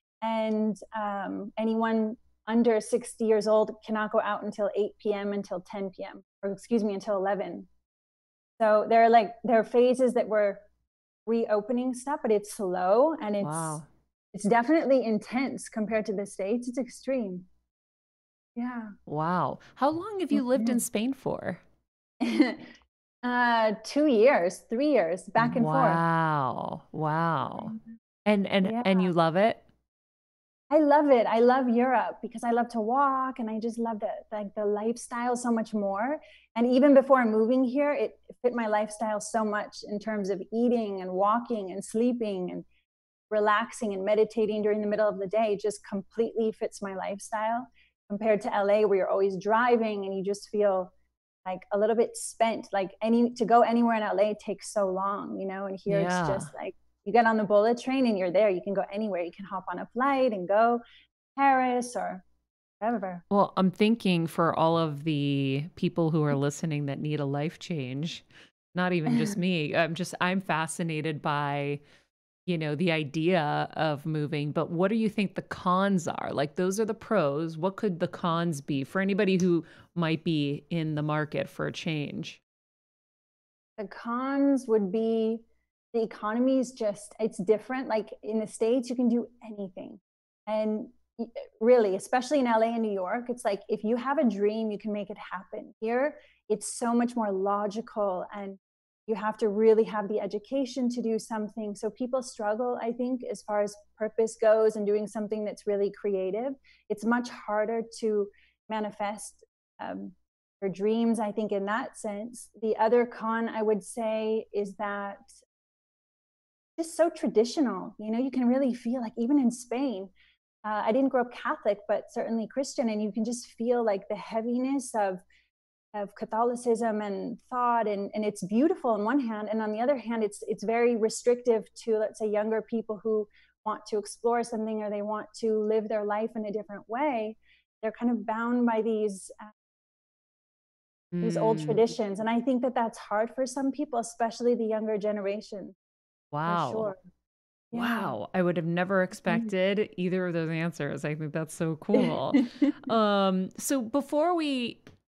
and um, anyone under 60 years old cannot go out until 8 p.m. until 10 p.m. or excuse me until 11. So there are like there are phases that we're reopening stuff, but it's slow and it's wow. It's definitely intense compared to the states. It's extreme. Yeah. Wow. How long have you lived in. Spain for? uh, two years, three years, back and forth. Wow. Wow. forth. And and and you love it? I love it. I love Europe because I love to walk and I just love the like the lifestyle so much more. And even before moving here, it fit my lifestyle so much in terms of eating and walking and sleeping and relaxing and meditating during the middle of the day. Just completely fits my lifestyle compared to LA where you're always driving and you just feel like a little bit spent. Like any to go anywhere in LA takes so long, you know, and here Yeah. it's just like you get on the bullet train and you're there. You can go anywhere. You can hop on a flight and go Paris or wherever. Well, I'm thinking for all of the people who are listening that need a life change, not even just me. I'm just I'm fascinated by you know the idea of moving, but what do you think the cons are? Like those are the pros. What could the cons be for anybody who might be in the market for a change? The cons would be the economy is just it's different. Like in the States, you can do anything. And really, especially in LA and New York, it's like if you have a dream, you can make it happen. Here, it's so much more logical and You have to really have the education to do something. So people struggle, I think, as far as purpose goes and doing something that's really creative. It's much harder to manifest um, your dreams, I think, in that sense. The other con I would say is that just so traditional. You know, you can really feel like even in Spain, uh, I didn't grow up Catholic, but certainly Christian, and you can just feel like the heaviness of of Catholicism and thought, and, and it's beautiful on one hand, and on the other hand, it's it's very restrictive to let's say younger people who want to explore something or they want to live their life in a different way. They're kind of bound by these uh, these mm. old traditions, and I think that that's hard for some people, especially the younger generation. Wow. Sure. Yeah. Wow, I would have never mm-hmm. expected either of those answers. I think that's so cool. um, so before we